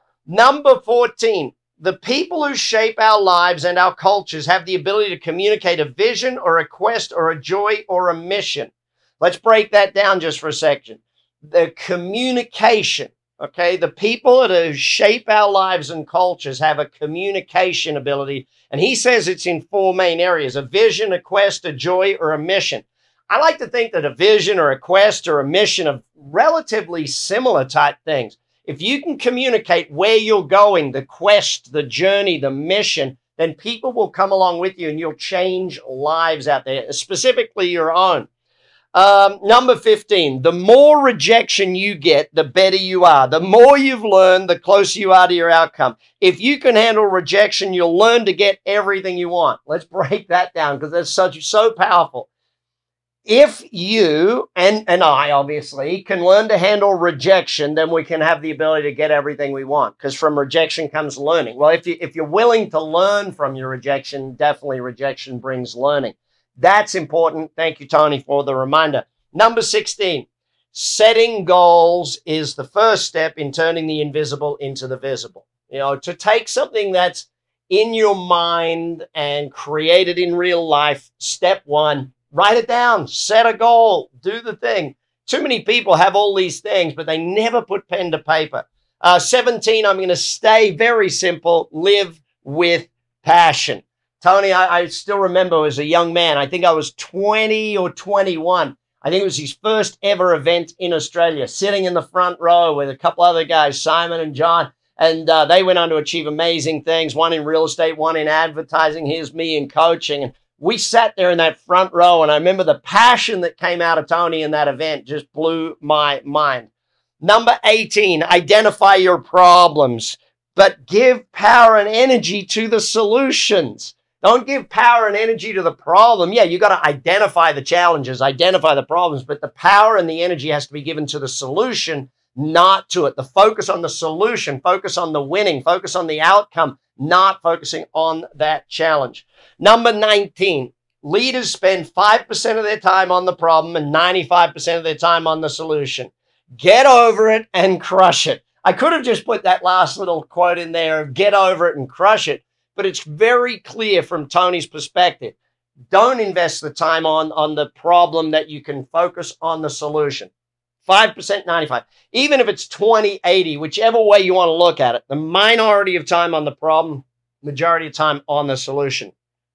Number 14, the people who shape our lives and our cultures have the ability to communicate a vision or a quest or a joy or a mission. Let's break that down just for a second. The communication, okay? The people that shape our lives and cultures have a communication ability. And he says it's in four main areas a vision, a quest, a joy, or a mission. I like to think that a vision or a quest or a mission of relatively similar type things. If you can communicate where you're going, the quest, the journey, the mission, then people will come along with you and you'll change lives out there, specifically your own. Um, number 15, the more rejection you get, the better you are. The more you've learned, the closer you are to your outcome. If you can handle rejection, you'll learn to get everything you want. Let's break that down because that's such so powerful if you and, and I obviously can learn to handle rejection, then we can have the ability to get everything we want. Because from rejection comes learning. Well, if you if you're willing to learn from your rejection, definitely rejection brings learning. That's important. Thank you, Tony, for the reminder. Number 16. Setting goals is the first step in turning the invisible into the visible. You know, to take something that's in your mind and create it in real life, step one, Write it down, set a goal, do the thing. Too many people have all these things, but they never put pen to paper. Uh, 17, I'm going to stay very simple, live with passion. Tony, I, I, still remember as a young man, I think I was 20 or 21. I think it was his first ever event in Australia, sitting in the front row with a couple other guys, Simon and John. And uh, they went on to achieve amazing things, one in real estate, one in advertising. Here's me in coaching. And we sat there in that front row, and I remember the passion that came out of Tony in that event just blew my mind. Number 18, identify your problems, but give power and energy to the solutions. Don't give power and energy to the problem. Yeah, you got to identify the challenges, identify the problems, but the power and the energy has to be given to the solution, not to it. The focus on the solution, focus on the winning, focus on the outcome, not focusing on that challenge. Number 19, leaders spend 5% of their time on the problem and 95% of their time on the solution. Get over it and crush it. I could have just put that last little quote in there of get over it and crush it, but it's very clear from Tony's perspective. Don't invest the time on, on the problem that you can focus on the solution. 5%, 95. Even if it's 20, 80, whichever way you want to look at it, the minority of time on the problem, majority of time on the solution.